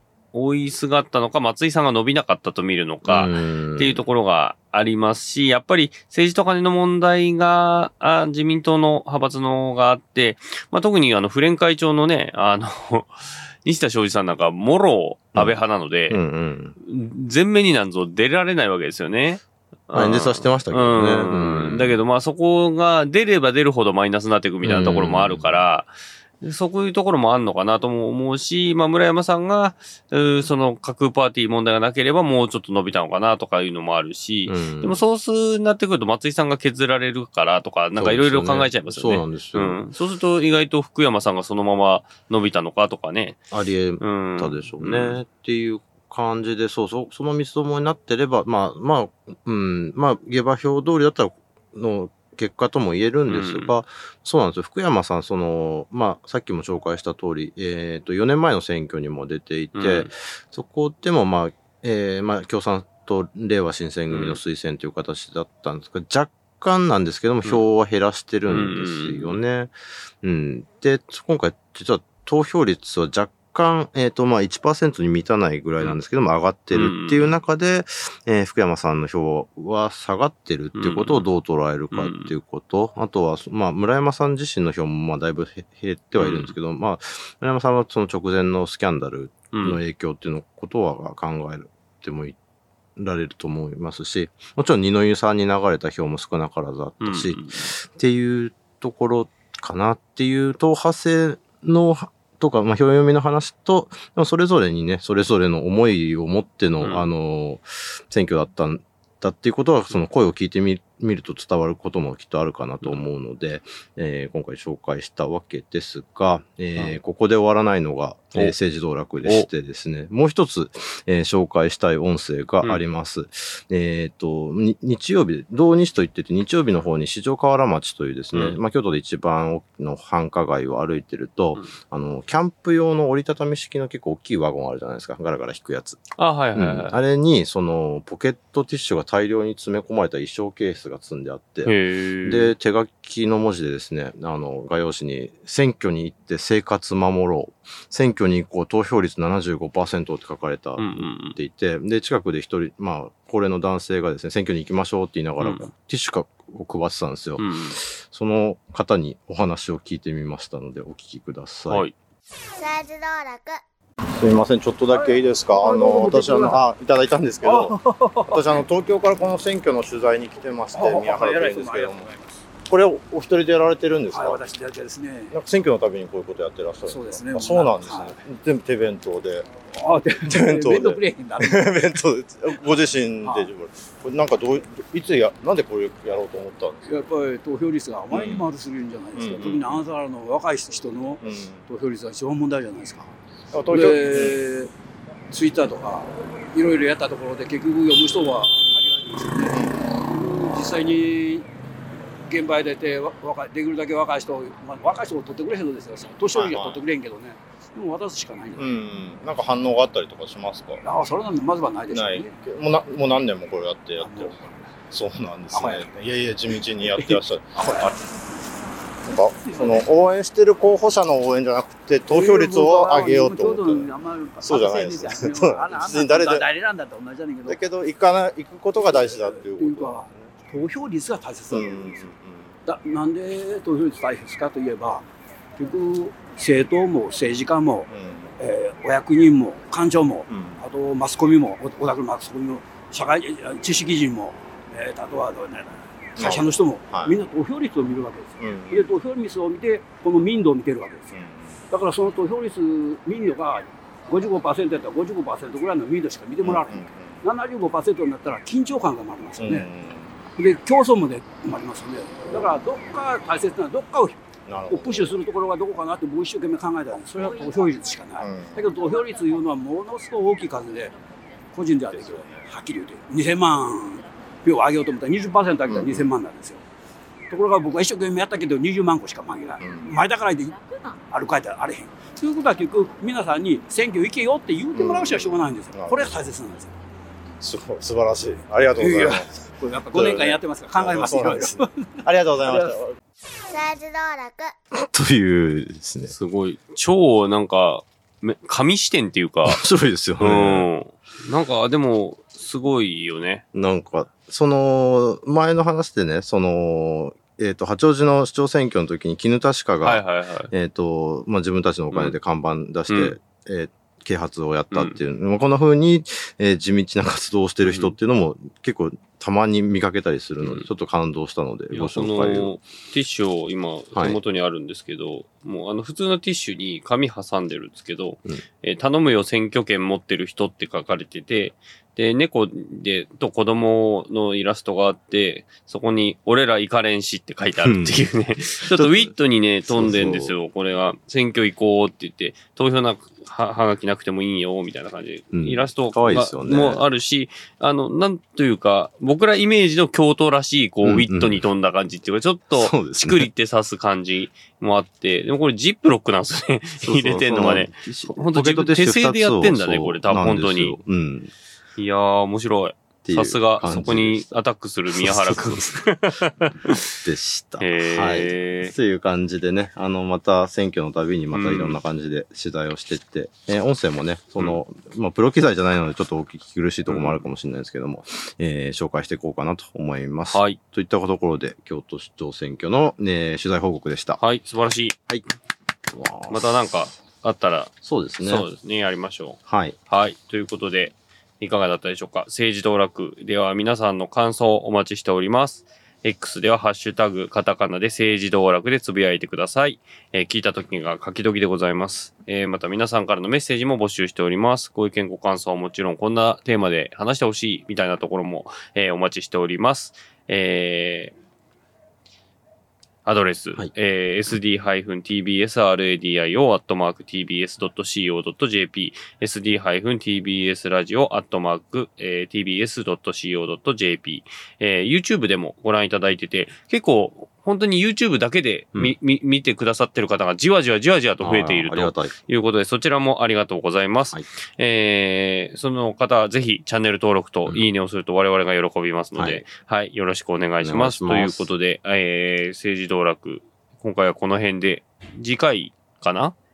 追いすがったのか、松井さんが伸びなかったと見るのか、んっていうところがありますし、やっぱり政治と金の問題が、あ自民党の派閥のがあって、まあ、特にあの、府連会長のね、あの、西田昌司さんなんか、もろ安倍派なので、うん。うん。前面になんぞ出られないわけですよね。まあ演説はしてましたけどね。うん。うん。だけどまあそこが出れば出るほどマイナスになっていくみたいなところもあるから、そういうところもあるのかなとも思うし、まあ村山さんが、その架空パーティー問題がなければもうちょっと伸びたのかなとかいうのもあるし、うんでもソースになってくると松井さんが削られるからとか、なんかいろいろ考えちゃいますよね。そうなんですよ。うん。そうすると意外と福山さんがそのまま伸びたのかとかね。ありえうん。たでしょうね。うんっていう感じで、そうそう、その三つどもになってれば、まあ、まあ、うん、まあ、下馬評通りだったら、の結果とも言えるんですが、そうなんですよ。福山さん、その、まあ、さっきも紹介した通り、えっ、と、4年前の選挙にも出ていて、うんそこでも、まあ、えーまあ、共産党、令和新選組の推薦という形だったんですが、若干なんですけども、票は減らしてるんですよね。うん。で、今回、実は投票率は若干、えっ、と、まあ、1%に満たないぐらいなんですけども、上がってるっていう中で、えー福山さんの票は下がってるっていうことをどう捉えるかっていうこと。あとは、まあ、村山さん自身の票も、まあ、だいぶへ減ってはいるんですけど、まあ、村山さんはその直前のスキャンダルうん。の影響っていうのことは考えてもいられると思いますし、もちろん二の湯さんに流れた票も少なからずあったし、うん。っていうところかなっていう党派性のとか、まあ、票読みの話と、でもそれぞれにね、それぞれの思いを持っての、うん。あの、選挙だったんだっていうことは、その声を聞いてみ見ると伝わることもきっとあるかなと思うので、えー今回紹介したわけですが、えーここで終わらないのが、えーお政治道楽でしてですね、もう一つ、えー紹介したい音声があります。えっ、と、に日曜日、同日と言ってて、日曜日の方に四条河原町というですね、うんまあ、京都で一番大きな繁華街を歩いてると、うんあの、キャンプ用の折りたたみ式の結構大きいワゴンあるじゃないですか。ガラガラ引くやつ。あ、はいはいうんはい。あれに、その、ポケットティッシュが大量に詰め込まれた衣装ケースが積んであって、で、手書きの文字でですね、あの、画用紙に、選挙に行って生活守ろう。選挙に行こう、投票率75%って書かれた、うんうんっていて、で、近くで一人、まあ、高齢の男性がですね、選挙に行きましょうって言いながら、うんティッシュかを配ってたんですよ。うん。うんその方にお話を聞いてみましたので、お聞きください。はい。すみません、ちょっとだけいいですか？あの、私、あの、あ、いただいたんですけど、私、あの、東京からこの選挙の取材に来てまして、宮原というんですけども。これをお一人でやられてるんですか、はい、私だけですね。なんか選挙のたびにこういうことやってらっしゃるんそうですねあそうなんですね、はい全部手弁当で。あ、で、弁当で弁当くれへんだ。弁当で、ご自身で、はいこれなんかどうい、いつや、なんでこれやろうと思ったんですか？やっぱり投票率があまりにも悪すぎるんじゃないですか。うん特にあなたらの若い人のうん。投票率が一番問題じゃないですか。投票、で、ツイッターとか、いろいろやったところで結局読む人は限られてますよね。実際に現場へ出てわ若いできるだけ若い人、まあ、若い人を取ってくれへんのですよ。年寄りは取ってくれへんけどね。でも渡すしかないんだ。うん。なんか反応があったりとかしますか？ああ、それなんでまずはないでしょうないね。。もうな、もう何年もこれやってやってる。そうなんですねい。いやいや、地道にやってらっしゃる。あなんか、その、応援してる候補者の応援じゃなくて、投票率を上げようと思ってる。そうじゃないですそう別に誰で誰なんだって同じじゃねえけど。だけど、行かない、行くことが大事だっていうこっていうか、投票率が大切と。うん。うんだと思うんですよ。だなんで投票率大切かといえば、結局、政党も政治家も、えーお役人も官庁も、うん。あとマスコミも、お小田区のマスコミも、社会知識人も、えー、あとはどうね会社の人も、はいみんな投票率を見るわけですよ。うん。で、投票率を見て、この民度を見てるわけですよ。だからその投票率、民度が55%やったら55%ぐらいの民度しか見てもらわない。75%になったら緊張感が生まれますよね。で、競争もね、生まれますよね。だから、どっか大切なのは、どっかを。プッシュするところがどこかなって、僕一生懸命考えたら、それは投票率しかない。うんだけど、投票率いうのはものすごい大きい数で、個人ではできる。はっきり言うて、2000万票を上げようと思ったら20%上げたら2000万なんですよ。ところが僕は一生懸命やったけど20万個しか負けない。うん前だからで歩かれたらあれへん。ということは結局皆さんに選挙行けよって言うてもらうしかしょうがないんですよ。うんこれが大切なんですよ。すごい、素晴らしい。ありがとうございます。これやっぱ5年間やってますから考えますよ。ねありがとうございましサイズ道楽た。というですね。すごい。超、なんか、め紙視点っていうか、面白いですようね。ん。なんか、でも、すごいよね。なんか、その、前の話でね、その、えっ、と、八王子の市長選挙の時に絹田歯科が、はいはいはい。えっ、と、まあ、自分たちのお金で看板出して、うん。えー啓発をやったっていう、まあこんな風に、えー地道な活動をしてる人っていうのも結構たまに見かけたりするので、うん。ちょっと感動したので、ご紹介を。ティッシュを今手元にあるんですけど、もうあの普通のティッシュに紙挟んでるんですけど、うん。えー頼むよ選挙権持ってる人って書かれてて、で、猫で、と子供のイラストがあって、そこに、俺ら行かれんしって書いてあるっていうね、ちょっとウィットにね、飛んでんですよ。これが、選挙行こうって言って、投票なく、は、はがきなくてもいいよ、みたいな感じで、うん。イラストがね。もあるし、あの、なんというか、僕らイメージの京都らしい、こう、うんうん。ウィットに飛んだ感じっていうか、ちょっとチクリって刺す感じもあって、でもこれジップロックなんですよね。入れてんのがね。そうほんとポケットティッシュ手製でやってんだねこれ多分本当に。うん。いやー、面白い。ていうさすが、そこにアタックする宮原くん。でした。はい。という感じでね、あの、また選挙のたびにまたいろんな感じで取材をしてって、えー音声もね、その、まあ、プロ機材じゃないのでちょっとお聞き苦しいところもあるかもしれないですけども、えー紹介していこうかなと思います。はい。といったところで、京都市長選挙の、ね、取材報告でした。はい、素晴らしい。はい。またなんかあったら、そうですね。そうですね、やりましょう。はい。はい。ということで、いかがだったでしょうか？政治道楽では皆さんの感想をお待ちしております。X ではハッシュタグ、カタカナで政治道楽でつぶやいてください。えー聞いた時が書き時でございます。えーまた皆さんからのメッセージも募集しております。ご意見ご感想はもちろんこんなテーマで話してほしいみたいなところも、えーお待ちしております。えーアドレス、はいえー sd-tbsradio.tbs.co.jp sd-tbsradio.tbs.co.jp、えー YouTube でもご覧いただいてて、結構本当に YouTube だけでみ、み見てくださってる方がじわじわじわじわと増えているとい。いうことで、そちらもありがとうございます。はいえーその方、ぜひチャンネル登録とうんいいねをすると我々が喜びますので、はい、よろしくお願いします。ということで、えー政治道楽、今回はこの辺で、次回かな？